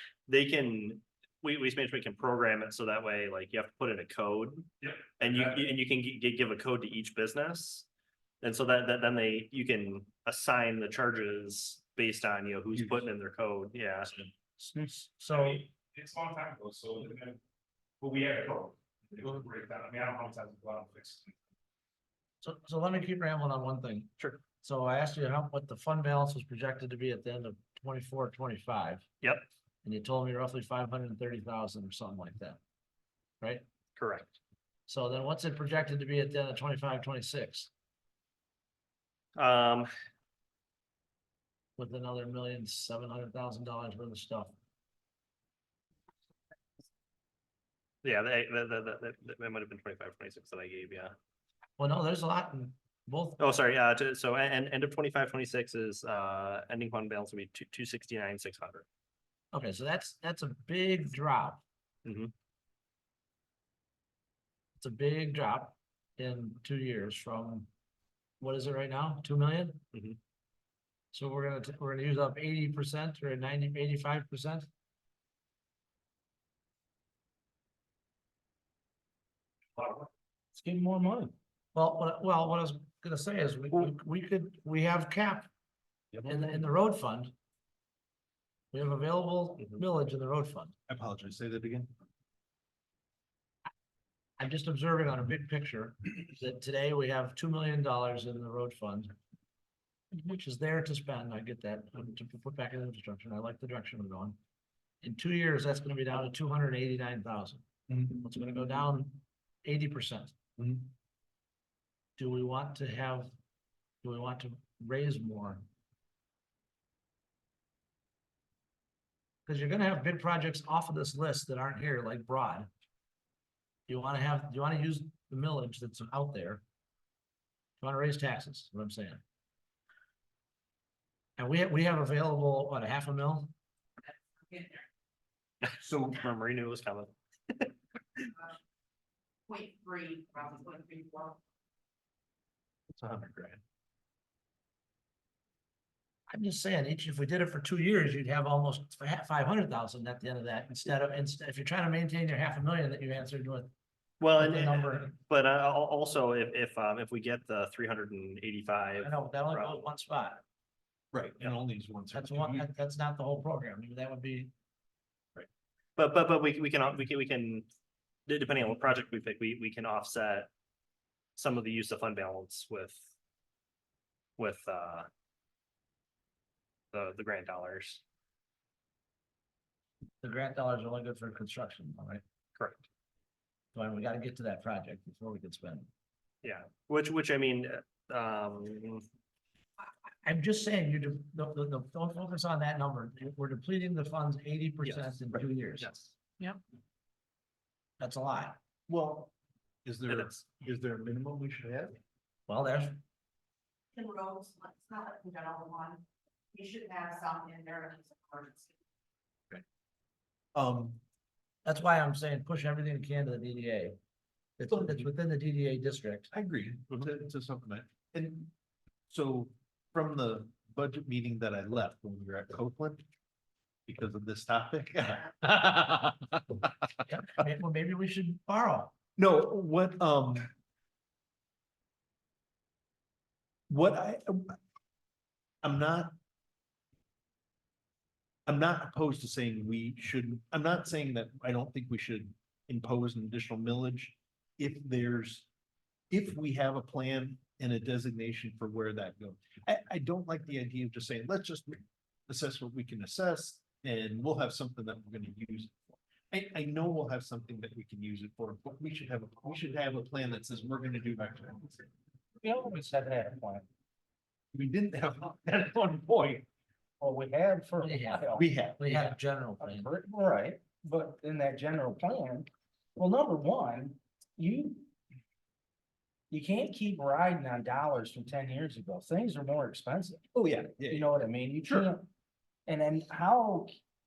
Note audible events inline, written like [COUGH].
they can, we, waste management can program it so that way, like, you have to put in a code. Yep. And you, Okay. and you can gi- give a code to each business. And so that, that, then they, you can assign the charges based on, you know, who's Use. putting in their code, yeah. I So, mean, It's a long time ago, so, and then- but we had a problem. It was a breakdown. I mean, I don't know how many times we've gone and fixed it. so, so let me keep rambling on one thing. Sure. So I asked you how, what the fund balance was projected to be at the end of 24, 25, Yep, and you told me roughly five hundred and thirty thousand or something like that. Right? correct. So then what's it projected to be at the end of 25, 26 Um, with another million, seven hundred thousand dollars worth of stuff? yeah, they, that, that, that, that- that might have been twenty-five, twenty-six that I gave, yeah. Well, no, there's a lot in both, Oh, sorry, uh, to- so, a- and, end of twenty-five, twenty-six is, uh, ending fund balance will be two, two sixty-nine, six hundred. okay, so that's, that's a big drop. Mhm. It's a big drop in two years from, what is it right now, two million? Mhm. So we're gonna, t- we're gonna use up eighty percent or ninety, eighty-five percent? A lot of work. It's getting more money. Well, what, well, what I was gonna say is, we, we- we could, we have cap in, the- in the road fund. We have available Mhm. millage in the road fund. Mm-hmm. I apologize, say that again. I'm just observing on a big picture that today we have two million dollars in the road fund. Which is there to spend, I get that, um, to put back in infrastructure, and I like the direction we're going. In two years, that's gonna be down to two hundred and eighty-nine thousand, Mm-hmm. it's gonna go down eighty percent. Mhm. Do we want to have, do we want to raise more? Cause you're gonna have big projects off of this list that aren't here, like Broad. Do you wanna have, do you wanna use the millage that's out there? Do you wanna raise taxes, is what I'm saying? And we, we have available, what, a half a mil? So, Marie knew it was coming. Point three, probably point three four. It's a hundred grand. I'm just saying, each, if we did it for two years, you'd have almost five hundred thousand at the end of that, instead of, instead, if you're trying to maintain your half a million that you answered with. Well, Uh, with and, the and- number, but uh, al- also if, if, um, if we get the three hundred and eighty-five, I know, that only goes one spot, right, and only these ones. that's one, that- that's not the whole program, I mean, that would be, but, but, but we, we can, we can, we can, de- depending on what project we pick, we, we can offset some of the use of fund balance with, with, uh, the, the grant dollars, the grant dollars are only good for construction, all right? correct? But we gotta get to that project before we can spend. Which, which I mean, uh, um, I'm just saying, you, de- the, the, the, don't focus on that number, we're depleting the funds eighty percent in two years, yes, that's a lot. Well, is it there, is. is there a minimum we should have? Well, there's, The roads, like, it's not like we got all the one. We should have some in there. if it's an emergency. Um, That's why I'm saying push everything you can to the DDA. It's, it's within the DDA district. [LAUGHS] I agree to, to supplement, and so from the budget meeting that I left when we were at Copeland. Because of this [LAUGHS] topic. May- Well, maybe we should borrow. No, what, um. What I, I'm not. I'm not opposed to saying we shouldn't, I'm not saying that I don't think we should impose an additional millage. If there's, if we have a plan and a designation for where that goes. I, I don't like the idea of just saying, let's just assess what we can assess and we'll have something that we're gonna use. it for." I, I know we'll have something that we can use it for, but we should have, a we should have a plan that says we're gonna do that. We always had that point. We didn't have that at one point. Well, we had for. a Yeah. while. We have. We had a general plan. Right, but in that general plan, well, number one, you. You can't keep riding on dollars from ten years ago. Things are more expensive. Oh, yeah, yeah, You yeah. know what I mean? You Sure. can't. And then how?